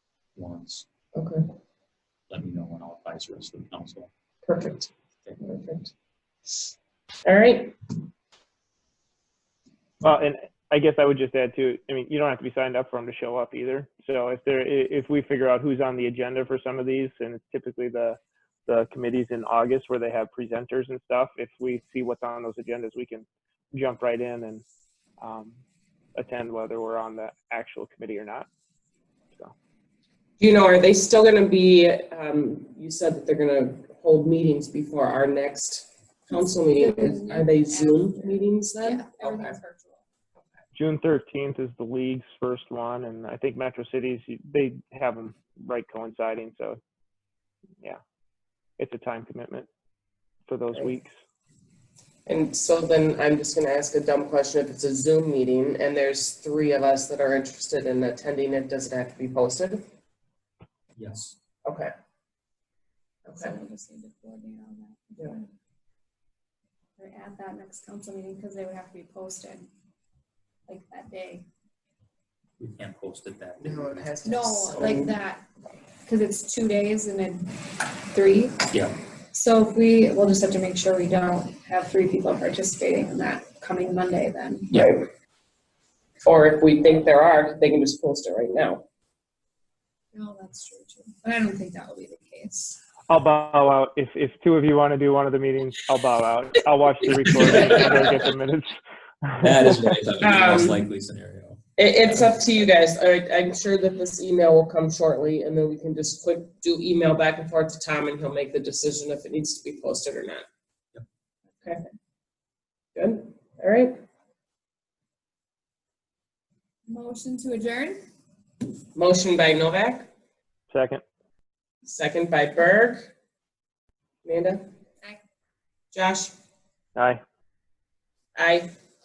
ones, Okay, let me know and I'll advise the rest of the council. perfect. Perfect. All right, Well, and I guess I would just add to, I mean, you don't have to be signed up for them to show up either. So if there, i- if we figure out who's on the agenda for some of these, and it's typically the, the committees in August where they have presenters and stuff, if we see what's on those agendas, we can jump right in and, um, attend whether we're on the actual committee or not. you know, are they still gonna be, um, you said that they're gonna hold meetings before our next council meeting. Are they Zoom meetings yeah, then? Okay. everything's virtual. June thirteenth is the league's first one, and I think Metro Cities, they have them right coinciding, so, yeah. It's a time commitment for those Great. weeks. And so then I'm just gonna ask a dumb question. If it's a Zoom meeting and there's three of us that are interested in attending it, does it have to be posted? Yes. Okay. So Okay, we'll just need to coordinate all that. Yeah. Or at that next council meeting, because they would have to be posted, like that day. We can't post it that. day. no, it has to. be No, so- like that, because it's two days and then three. Yeah. So if we, we'll just have to make sure we don't have three people participating in that coming Monday then. Right. Or if we think there are, they can just post it right now. No, that's true too. But I don't think that will be the case. I'll bow out. If if two of you want to do one of the meetings, I'll bow out. I'll watch the recording and go get the minutes. That is what I thought was the most Um, likely scenario. It, it's up to you guys. I, I'm sure that this email will come shortly and then we can just quick do email back and forth to Tom and he'll make the decision if it needs to be posted or not. Okay. Good, all right. Motion to adjourn? Motion by Novak, Second. second by Berg. Amanda? Aye. Josh? Aye. Aye.